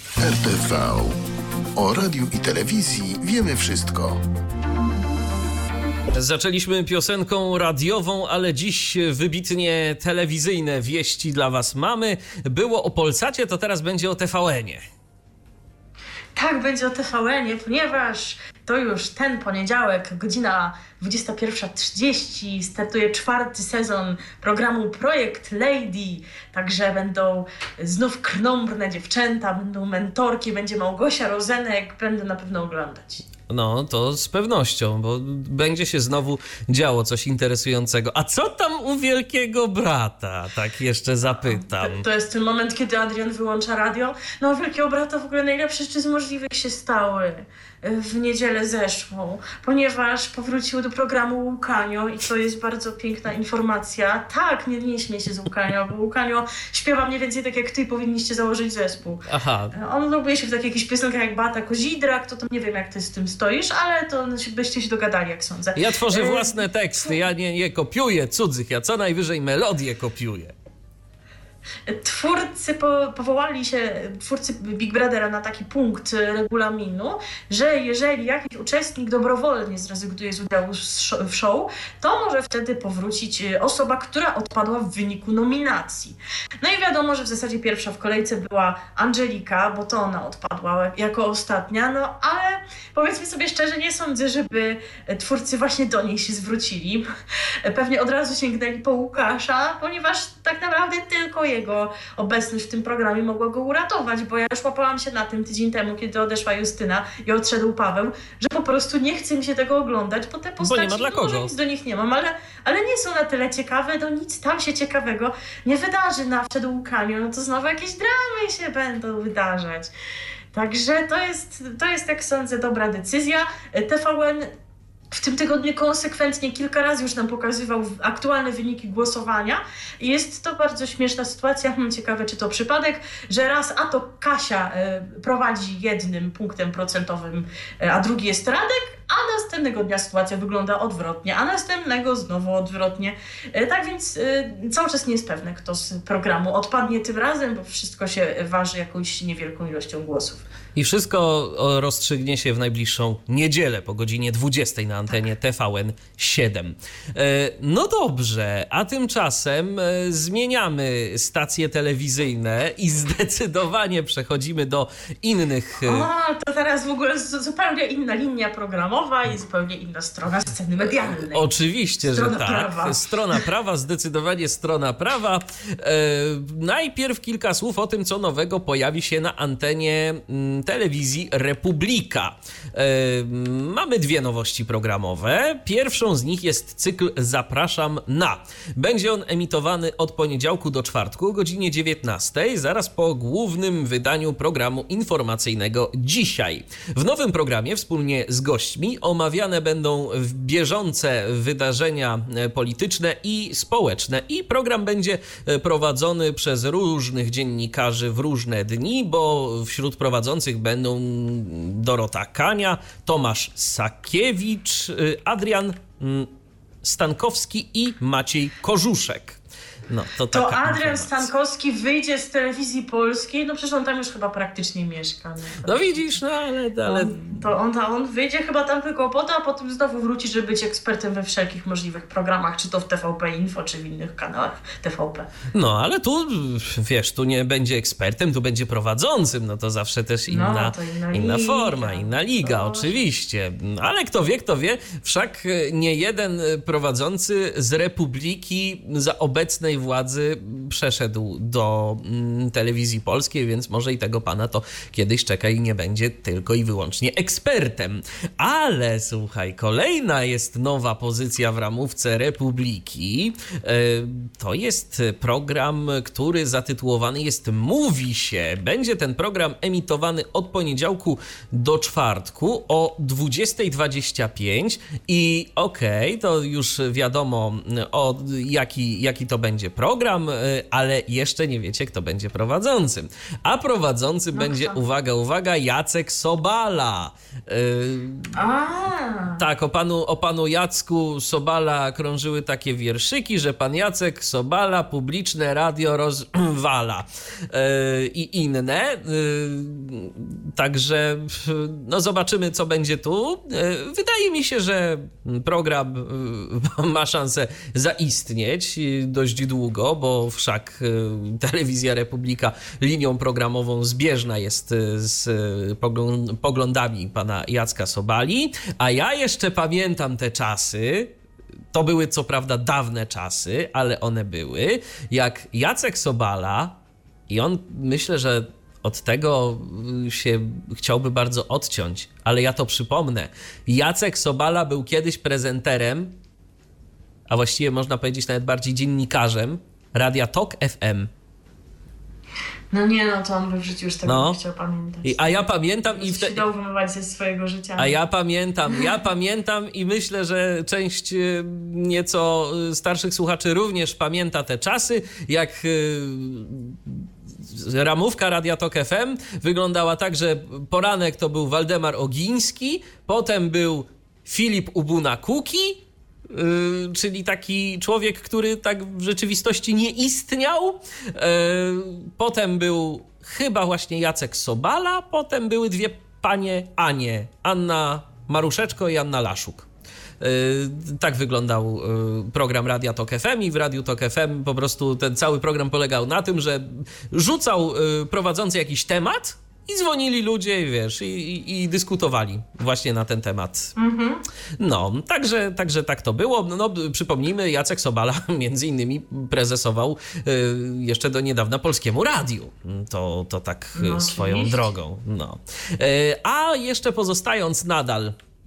RTV. O radiu i telewizji wiemy wszystko. Zaczęliśmy piosenką radiową, ale dziś wybitnie telewizyjne wieści dla Was mamy. Było o Polsacie, to teraz będzie o TVN-ie. Tak będzie o TVN-ie, ponieważ to już ten poniedziałek, godzina 21.30, startuje czwarty sezon programu Projekt Lady. Także będą znów krnąbrne dziewczęta, będą mentorki, będzie Małgosia Rozenek, będę na pewno oglądać. No, to z pewnością, bo będzie się znowu działo coś interesującego. A co tam u wielkiego brata? Tak jeszcze zapytam. To jest ten moment, kiedy Adrian wyłącza radio. No, Wielkiego Brata w ogóle najlepsze rzeczy z możliwych się stały w niedzielę zeszłą, ponieważ powrócił do programu Łukanio i to jest bardzo piękna informacja. Tak, nie, nie śmiej się z Łukanio, bo Łukanio śpiewa mniej więcej tak jak ty, powinniście założyć zespół. Aha, On lubuje się w takich jakichś piosenkach jak Bata Kozidrak, to tam nie wiem jak ty z tym stoisz, ale to byście się dogadali, jak sądzę. ja tworzę E, własne teksty, ja nie, nie kopiuję cudzych, ja co najwyżej melodię kopiuję. Twórcy po, powołali się, twórcy Big Brothera na taki punkt regulaminu, że jeżeli jakiś uczestnik dobrowolnie zrezygnuje z udziału w show, to może wtedy powrócić e, osoba, która odpadła w wyniku nominacji. No i wiadomo, że w zasadzie pierwsza w kolejce była Angelika, bo to ona odpadła jako ostatnia, no ale powiedzmy sobie szczerze, nie sądzę, żeby twórcy właśnie do niej się zwrócili. Pewnie od razu sięgnęli po Łukasza, ponieważ tak naprawdę tylko jego obecność w tym programie mogła go uratować, bo ja już łapałam się na tym tydzień temu, kiedy odeszła Justyna i odszedł Paweł, że po prostu nie chce mi się tego oglądać, bo te postaci, nie ma dla no, może kogo. nic do nich nie mam, ale, ale nie są na tyle ciekawe, to nic tam się ciekawego nie wydarzy na wszedł Łukaniu, no to znowu jakieś dramy się będą wydarzać. Także to jest, to jest, jak sądzę, dobra decyzja. TVN w tym tygodniu konsekwentnie kilka razy już nam pokazywał aktualne wyniki głosowania i jest to bardzo śmieszna sytuacja. Hmm, ciekawe, czy to przypadek, że raz a to Kasia e, prowadzi jednym punktem procentowym, e, a drugi jest Radek, a następnego dnia sytuacja wygląda odwrotnie, a następnego znowu odwrotnie. E, tak więc cały czas nie jest pewne, kto z programu odpadnie tym razem, bo wszystko się waży jakąś niewielką ilością głosów. I wszystko rozstrzygnie się w najbliższą niedzielę po godzinie 20 na antenie TVN 7. E, No dobrze, a tymczasem e, zmieniamy stacje telewizyjne i zdecydowanie przechodzimy do innych. e, O, to teraz w ogóle zupełnie inna linia programowa i zupełnie inna strona sceny medialnej. Oczywiście, Strona że tak. prawa. Strona prawa, zdecydowanie strona prawa. Najpierw kilka słów o tym, co nowego pojawi się na antenie mm, telewizji Republika. Mamy dwie nowości programowe. Pierwszą z nich jest cykl Zapraszam na. Będzie on emitowany od poniedziałku do czwartku o godzinie 19, zaraz po głównym wydaniu programu informacyjnego dzisiaj. W nowym programie wspólnie z gośćmi omawiane będą bieżące wydarzenia polityczne i społeczne i program będzie prowadzony przez różnych dziennikarzy w różne dni, bo wśród prowadzących będą Dorota Kania, Tomasz Sakiewicz, Adrian mm, Stankowski i Maciej Korzuszek. No, to, to Adrian. Stankowski wyjdzie z telewizji polskiej, no przecież on tam już chyba praktycznie mieszka. No, no widzisz, no ale... ale... On, to on, on wyjdzie chyba tam tylko po to, a potem znowu wróci, żeby być ekspertem we wszelkich możliwych programach, czy to w TVP Info, czy w innych kanałach TVP. No, ale tu, wiesz, tu nie będzie ekspertem, tu będzie prowadzącym, no to zawsze też inna, no, inna, inna forma, inna liga, to... oczywiście. Ale kto wie, kto wie, wszak nie jeden prowadzący z Republiki za obecnej władzy przeszedł do mm, telewizji polskiej, więc może i tego pana to kiedyś czeka i nie będzie tylko i wyłącznie ekspertem. Ale słuchaj, kolejna jest nowa pozycja w ramówce Republiki. E, to jest program, który zatytułowany jest Mówi się. Będzie ten program emitowany od poniedziałku do czwartku o 20.25 i okej, okay, to już wiadomo o jaki, jaki to będzie będzie program, y, ale jeszcze nie wiecie, kto będzie prowadzącym. A prowadzący no będzie, kto? uwaga, uwaga, Jacek Sobala. Y, A. Tak, o panu, o panu Jacku Sobala krążyły takie wierszyki, że pan Jacek Sobala publiczne radio rozwala y, i inne. Także no zobaczymy, co będzie tu. Wydaje mi się, że program ma szansę zaistnieć dość długo, bo wszak y, telewizja Republika linią programową zbieżna jest y, z y, poglądami pana Jacka Sobali, a ja jeszcze pamiętam te czasy, to były co prawda dawne czasy, ale one były, jak Jacek Sobala i on myślę, że od tego się chciałby bardzo odciąć, ale ja to przypomnę. Jacek Sobala był kiedyś prezenterem a właściwie można powiedzieć nawet bardziej dziennikarzem Radia Tok FM. No nie, no to on w życiu już tego no. nie chciał pamiętać. I, a ja pamiętam i wtedy... Dał wymywać ze swojego życia. A ja pamiętam, ja pamiętam i myślę, że część y, nieco starszych słuchaczy również pamięta te czasy, jak y, ramówka Radia Tok FM wyglądała tak, że poranek to był Waldemar Ogiński, potem był Filip Ubuna Kuki, Yy, czyli taki człowiek, który tak w rzeczywistości nie istniał. Yy, potem był chyba właśnie Jacek Sobala, potem były dwie panie Anie, Anna Maruszeczko i Anna Laszuk. Yy, tak wyglądał program Radia Tok FM i w Radiu Tok FM po prostu ten cały program polegał na tym, że rzucał prowadzący jakiś temat, i dzwonili ludzie, wiesz, i, i, i dyskutowali właśnie na ten temat. Mhm. No, także, także tak to było. No, no, przypomnijmy, Jacek Sobala między innymi prezesował y, jeszcze do niedawna Polskiemu Radiu. To, to tak no, swoją oczywiście. drogą. No. Y, a jeszcze pozostając nadal